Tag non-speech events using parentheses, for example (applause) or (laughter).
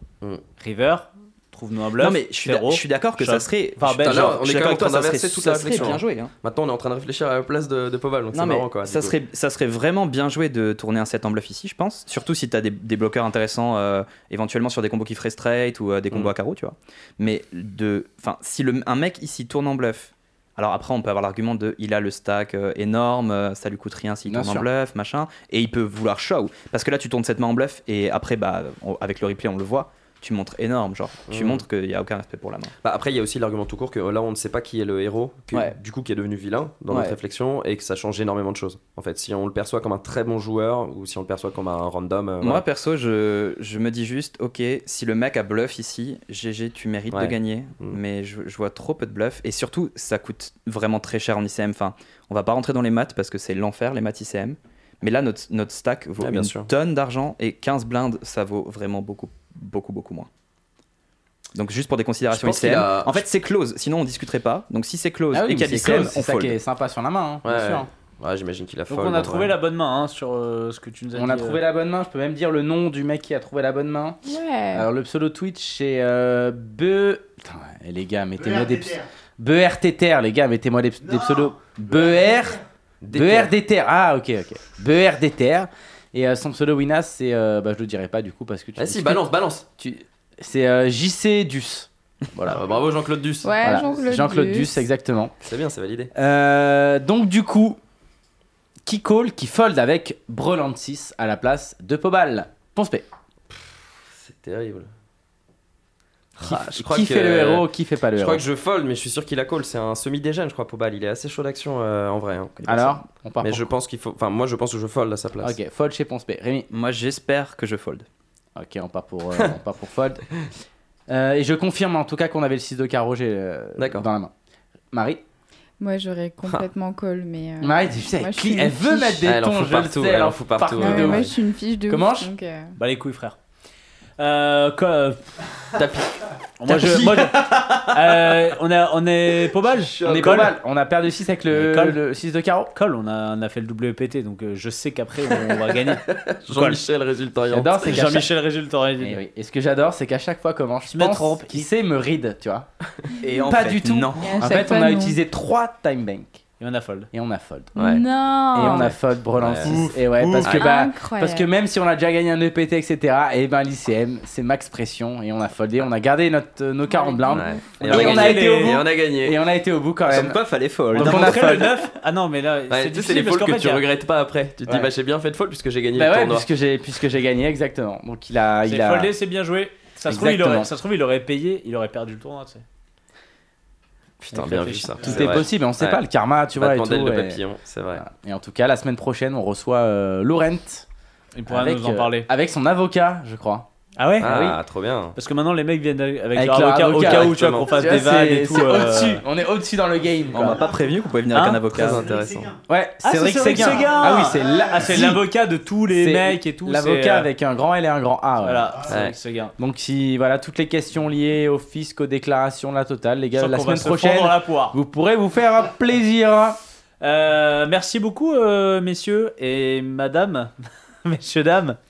river, trouve nous un bluff. Non, mais je suis d'a- zéro, je suis d'accord que ça shove. serait- Enfin, je- ben, Putain, genre, là, je on est suis d'accord quand même en avec toi, train ça d'inverser serait- toute la ça serait réflexion. bien joué, hein. Maintenant, on est en train de réfléchir à la place de, de Poval, donc c'est Non, mais marrant quoi. ça du coup. serait, ça serait vraiment bien joué de tourner un set en bluff ici, je pense. Surtout si t'as des, des bloqueurs intéressants, euh, éventuellement sur des combos qui feraient straight ou euh, des combos Mm. à carreaux, tu vois. Mais de, enfin, si le, un mec ici tourne en bluff, alors après on peut avoir l'argument de il a le stack euh, énorme, euh, ça lui coûte rien s'il Bien tourne en sûr. bluff, machin, et il peut vouloir show. Parce que là tu tournes cette main en bluff et après bah on- avec le replay on le voit, tu montres énorme, genre tu Mm. montres qu'il y a aucun respect pour la main. Bah, après, il y a aussi l'argument tout court que euh, là, on ne sait pas qui est le héros, que- Ouais. du coup, qui est devenu vilain dans notre Ouais. réflexion, et que ça change énormément de choses. En fait, si on le perçoit comme un très bon joueur ou si on le perçoit comme un random. euh, Moi voilà. perso, je, je me dis juste, ok, si le mec a bluff ici, GG, tu mérites Ouais. de gagner. Mm. Mais je, je vois trop peu de bluff. Et surtout, ça coûte vraiment très cher en ICM. Enfin, on va pas rentrer dans les maths parce que c'est l'enfer, les maths ICM. Mais là, notre, notre stack vaut Ah, bien une sûr. tonne d'argent et 15 blindes, ça vaut vraiment beaucoup, beaucoup, beaucoup moins. Donc juste pour des considérations Je pense qu'il ICM. a- En fait, c'est close, sinon on discuterait pas. Donc si c'est close Ah oui, et qu'il y a mais des c'est close, ICM, c'est on ça qui fold. est sympa sur la main, hein, bien Ouais, sûr. ouais. Ouais, j'imagine qu'il a Donc fold, on en a trouvé vrai. la bonne main hein, sur euh, ce que tu nous as dit. On a euh, trouvé la bonne main, je peux même dire le nom du mec qui a trouvé la bonne main. Ouais. Alors le pseudo Twitch c'est euh, Be. Putain, eh, les gars, mettez-moi des BRTTR. pseudos. BRTTR, les gars, mettez-moi des, des pseudos. BR. BRDTR. Ah, ok, ok. BRDTR. Et euh, son pseudo Winas, c'est. euh, bah, je le dirai pas du coup parce que tu. Ah si, balance, balance Tu- C'est euh, JC Dus. Voilà. Ah, Bravo (laughs) Jean-Claude Duss Ouais, Voilà. Jean-Claude Jean-Claude Duss. Dus, exactement. C'est bien, c'est validé. Euh, donc du coup, qui call, qui fold avec Breland 6 à la place de Pobal Ponce P. C'est terrible. Qui, Ah, je crois qui que- fait le héros, qui fait pas le Je héros crois que je fold, mais je suis sûr qu'il a call. C'est un semi-dégène, je crois, Pobal. Il est assez chaud d'action euh, en vrai. hein. Alors, on part Mais pour- je pense qu'il faut. Enfin, moi, je pense que je fold à sa place. Ok, fold chez Ponce P. Rémi Moi, j'espère que je fold. Ok, on part pour, euh, (laughs) on part pour fold. Euh, et je confirme en tout cas qu'on avait le 6 de carreau j'ai, euh, D'accord. dans la main. Marie Moi, j'aurais complètement call, mais. euh, Marie, tu sais, moi, je elle, suis une veut fiche. mettre des Ah, Elle en tons, fout je partout, le sais, elle en en fout partout. Ah ouais, de moi, ouf. je suis une fiche de Comment ouf, je- donc, euh, Bah les couilles frère. Euh, quoi, euh, Tapis. (laughs) moi je, moi, je- Euh, on a on est Pobal, On est Col. Euh, pas mal, on a perdu 6 avec le, Col. le 6 de carreau. Col, on a, on a fait le WPT donc euh, je sais qu'après on (laughs) va gagner. Col. Jean-Michel, résultat. J'adore, Ah, c'est qu'à chaque- Jean-Michel résulte en Eh réalité. oui. Et ce que j'adore, c'est qu'à chaque fois comment je me pense, trompe. qui sait me ride, tu vois. Et en Pas fait, du tout. Non. et à En chaque fait, on fois, a non. Ah, utilisé 3 time bank Et on a fold. et on a fold. Ouais. Non Et oh, on a fold Brelan Ouais. 6. Et ouais, parce que bah, Incroyable. parce que même si on a déjà gagné un EPT, etc. Et ben l'ICM, c'est max pression et on a foldé, on a gardé notre euh, nos 40 blindes Et, Et on a gagné. été au bout. Et on a gagné. et on a été au bout quand Comme même. pas, fallait fold. Donc, Donc on on a a fait le fold. 9. Ah non mais là Ouais, c'est tu sais, c'est les difficile parce folds qu'en que fait, tu y a- regrettes pas après. Tu te dis, Ouais. bah, j'ai bien fait de fold puisque j'ai gagné Bah le ouais, tournoi. puisque j'ai puisque j'ai gagné exactement. Donc il a C'est il a foldé, c'est bien joué. Ça se, trouve, il Exactement. aurait, ça se trouve, il aurait payé, il aurait perdu le tournoi, tu sais. Putain, On bien vu réfléchit. ça. tout C'est est vrai. possible, on sait Ouais. pas le karma, tu Va vois et demander tout. le et- papillon, c'est vrai. voilà. Et en tout cas, la semaine prochaine, on reçoit euh, Laurent Il pourra avec, nous en euh, parler. avec son avocat, je crois. Ah ouais Ah, trop bien. Parce que maintenant, les mecs viennent avec, Avec leur leur avocat, au avocat, cas où, tu vois, exactement. qu'on fasse Tu des vois, vannes c'est- et tout. c'est euh, au-dessus. On est au-dessus dans le game. On m'a Quoi. pas prévenu qu'on pouvait venir avec Hein un Très avocat. intéressant. Ouais, Ah, c'est Cédric Cédric Séguin. Séguin. Ah oui, c'est la- Ah, c'est si. l'avocat de tous les C'est mecs et tout. c'est, L'avocat euh, avec un grand L et un grand A. ouais. Voilà, c'est Ouais. ce gars. Donc si voilà toutes les questions liées au fisc, aux déclarations, la totale, les gars, Sauf la qu'on va semaine se fendre prochaine, dans la poire. vous pourrez vous faire un plaisir. hein. Euh, merci beaucoup, euh, messieurs et madame. (laughs) Messieurs, dames.